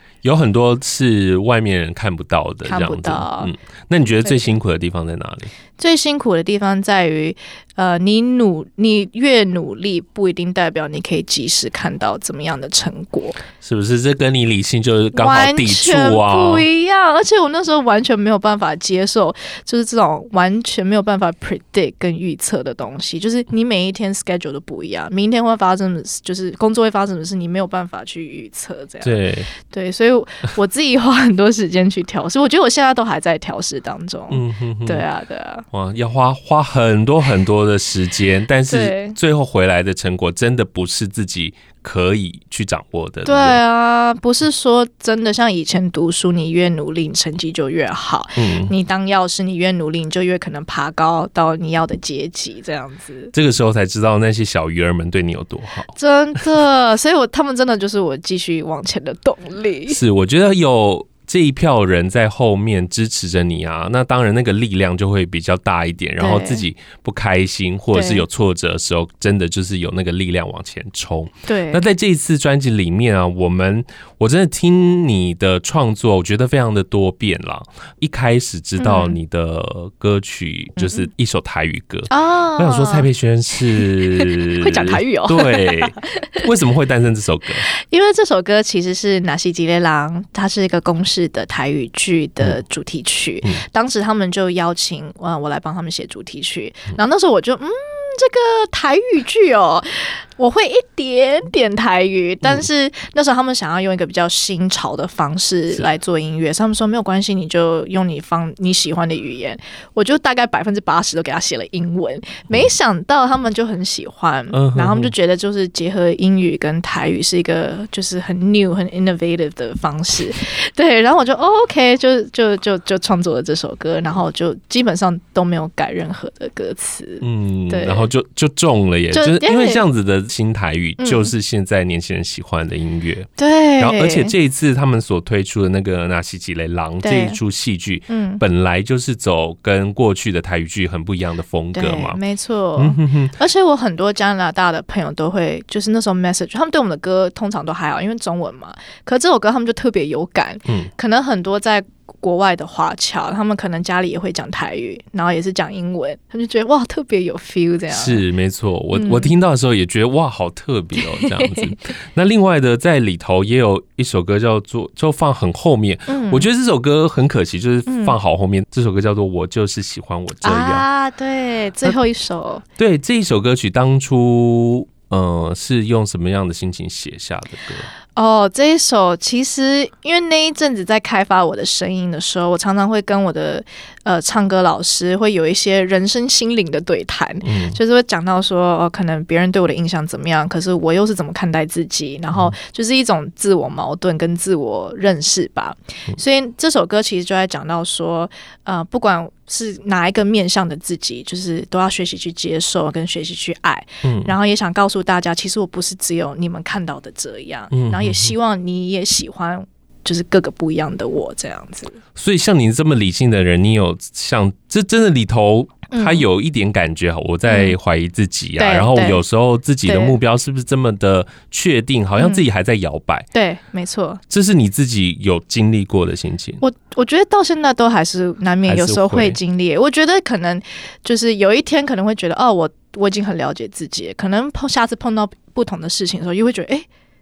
有很多是外面人看不到的，这看样不子。到嗯，那你觉得最辛苦的地方在哪里？最辛苦的地方在于，呃，你努你越努力，不一定代表你可以及时看到怎么样的成果，是不是这跟你理性就是刚好完抵触全啊不？一样。而且我那时候完全没有办法接受，就是这种完全没有办法 predict 跟预测的东西，就是你每一天 schedule 都不一样，明天会发生的事，就是工作会发生的事，你没有办法去预测，这样对，对，所以我我自己花很多时间去调试，我觉得我现在都还在调试当中。嗯哼哼，对啊，对啊。哇，要花花很多很多的时间，但是对最后回来的成果真的不是自己可以去掌握的。对不啊，不是说真的像以前读书，你越努力，你成绩就越好。嗯，你当药师，你越努力，你就越可能爬高到你要的阶级，这样子。这个时候才知道那些小鱼儿们对你有多好。真的，所以我他们真的就是我继续往前的动力。 是，我觉得有这一票人在后面支持着你啊，那当然那个力量就会比较大一点。然后对自己不开心或者是对有挫折的时候，真的就是有那个力量往前冲。对那，在这一次专辑里面啊，我们我真的听你的创作，我觉得非常的多变啦。一开始知道嗯你的歌曲就是一首台语歌，啊我想说蔡佩轩是会讲台语哦对，为什么会诞生这首歌？因为这首歌其实是《纳西吉列郎》，它是一个公式的台语剧的主题曲。嗯当时他们就邀请呃我来帮他们写主题曲，然后那时候我就嗯，这个台语剧哦，我会一点点台语，但是那时候他们想要用一个比较新潮的方式嗯是来做音乐，所以他们说没有关系，你就用你方你喜欢的语言。我就大概百分之八十都给他写了英文，没想到他们就很喜欢，嗯哼然后他们就觉得就是结合英语跟台语是一个就是很 new 很 innovative 的方式，对，然后我就、哦、OK 就就就就创作了这首歌，然后就基本上都没有改任何的歌词，嗯，对然后就就中了耶，就就是因为对这样子的新台语，嗯就是现在年轻人喜欢的音乐。对，然后，而且这一次他们所推出的那个《纳西吉雷狼》对这一出戏剧，嗯。本来就是走跟过去的台语剧很不一样的风对格嘛，。没错，嗯哼哼，而且我很多加拿大的朋友都会，就是那时候 message，他们对我们的歌通常都还好，因为中文嘛。可这首歌他们就特别有感，嗯可能很多在国外的华侨，他们可能家里也会讲台语，然后也是讲英文，他们就觉得哇，特别有 feel 这样。，是没错。我、嗯我听到的时候也觉得哇，好特别哦，这样子。那另外的在里头也有一首歌叫做，就放很后面。嗯我觉得这首歌很可惜，就是嗯放好后面。这首歌叫做《我就是喜欢我这样》。啊，对，最后一首，对这一首歌曲，当初呃是用什么样的心情写下的歌？哦，这一首其实因为那一阵子在开发我的声音的时候，我常常会跟我的呃唱歌老师会有一些人生心灵的对谈，嗯，就是会讲到说哦，可能别人对我的印象怎么样，可是我又是怎么看待自己，然后就是一种自我矛盾跟自我认识吧。所以这首歌其实就在讲到说，呃，不管是哪一个面向的自己，就是都要学习去接受跟学习去爱。嗯然后也想告诉大家，其实我不是只有你们看到的这样，嗯然后也希望你也喜欢。就是各个不一样的我这样子，所以像你这么理性的人，你有像这真的里头，嗯他有一点感觉，我在怀疑自己啊。对然后对有时候自己的对嗯目标是不是这么的确定，好像自己还在摇摆。对，没错，这是你自己有经历过的心情。我我觉得到现在都还是难免还是有时候会会经历。我觉得可能就是有一天可能会觉得，哦，我我已经很了解自己，可能碰下次碰到不同的事情的时候，又会觉得，哎